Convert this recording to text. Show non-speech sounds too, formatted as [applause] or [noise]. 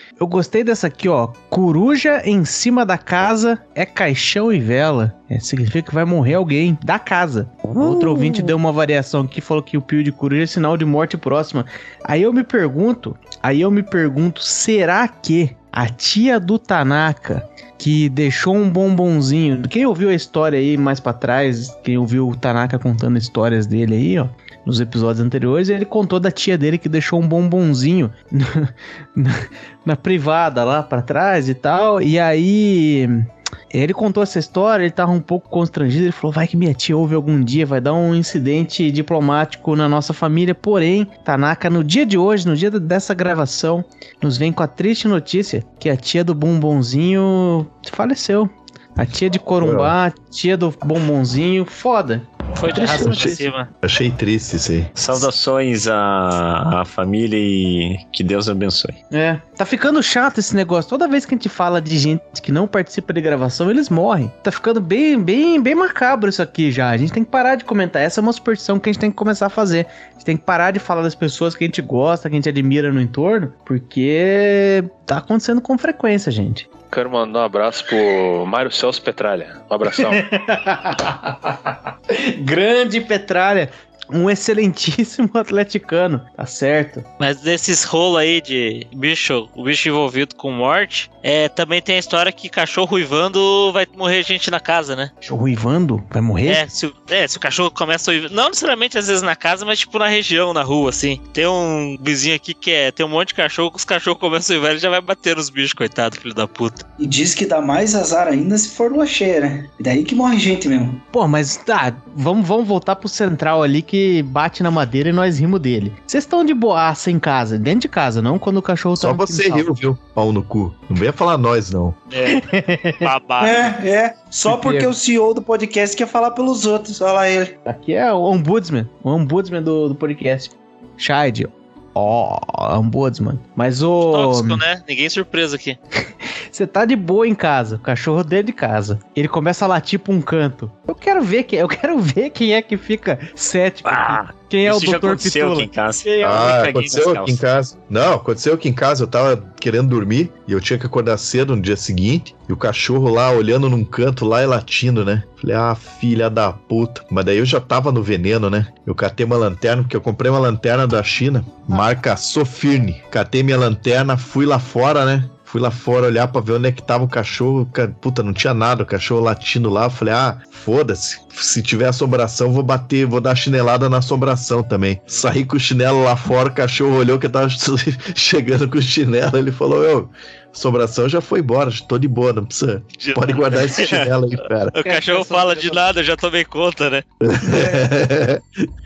Eu gostei dessa aqui, ó. Coruja em cima da casa é caixão e vela. É, significa que vai morrer alguém da casa. Outro ouvinte deu uma variação aqui, falou que o pio de coruja é sinal de morte próxima. Aí eu me pergunto, aí eu me pergunto, será que a tia do Tanaka que deixou um bombonzinho. Quem ouviu a história aí mais pra trás, quem ouviu o Tanaka contando histórias dele aí, ó, nos episódios anteriores, ele contou da tia dele que deixou um bombonzinho [laughs] na, na privada lá pra trás e tal. E aí ele contou essa história, ele tava um pouco constrangido, ele falou: "Vai que minha tia ouve algum dia, vai dar um incidente diplomático na nossa família". Porém, Tanaka no dia de hoje, no dia dessa gravação, nos vem com a triste notícia que a tia do bombonzinho faleceu. A tia de Corumbá, a tia do bombonzinho, foda. Foi de Triste raça pra notícia. cima. Achei triste isso aí. Saudações à, à família e que Deus abençoe. É, tá ficando chato esse negócio. Toda vez que a gente fala de gente que não participa de gravação, eles morrem. Tá ficando bem, bem, bem macabro isso aqui já. A gente tem que parar de comentar. Essa é uma superstição que a gente tem que começar a fazer. A gente tem que parar de falar das pessoas que a gente gosta, que a gente admira no entorno, porque tá acontecendo com frequência, gente. Quero mandar um abraço pro Mário Celso Petralha. Um abração. [laughs] Grande Petralha. um excelentíssimo [laughs] atleticano, tá certo? Mas desses rolos aí de bicho, o bicho envolvido com morte, é, também tem a história que cachorro ruivando vai morrer gente na casa, né? Cachorro ruivando? Vai morrer? É se, o- é, se o cachorro começa a uivar, não necessariamente às vezes na casa, mas tipo na região, na rua, assim. Tem um vizinho aqui que é, tem um monte de cachorro, que os cachorros começam a uivar, ele já vai bater nos bichos, coitado, filho da puta. E diz que dá mais azar ainda se for lua cheia, né? E daí que morre gente mesmo. Pô, mas tá, vamos, vamos voltar pro central ali que bate na madeira e nós rimos dele. Vocês estão de boaça em casa, dentro de casa, não quando o cachorro Só tá no você riu, viu? Pau no cu. Não venha falar nós, não. É, [laughs] babado. É, é. Só Que porque o CEO do podcast quer falar pelos outros. Olha lá ele. Aqui é o ombudsman, o ombudsman do, do podcast. Shide. Ó, ombudsman. Mas o. Tóxico, né? Ninguém surpreso aqui. [laughs] Você tá de boa em casa, o cachorro dentro de casa. Ele começa a latir pra um canto. Eu quero ver quem, eu quero ver quem é que fica cético. aqui. Ah, quem é o aconteceu Pitula? aqui em casa. Quem é o- Ah, aconteceu aqui em casa. Não, aconteceu aqui em casa. Eu tava querendo dormir e eu tinha que acordar cedo no dia seguinte. E o cachorro lá olhando num canto lá e latindo, né? Falei, ah, filha da puta. Mas daí eu já tava no veneno, né? Eu catei uma lanterna, porque eu comprei uma lanterna da China, marca Sofirne. Catei minha lanterna, fui lá fora, né? Fui lá fora olhar pra ver onde é que tava o cachorro. Ca- Puta, não tinha nada, o cachorro latindo lá. Eu falei, ah, foda-se. Se tiver assombração, vou bater, vou dar chinelada na assombração também. Saí com o chinelo lá fora, o cachorro olhou que eu tava [laughs] chegando com o chinelo. Ele falou, eu, assombração já foi embora, já tô de boa, não precisa. Pode guardar esse chinelo aí, [laughs] cara. O cachorro fala de nada, eu já tomei conta, né? [laughs]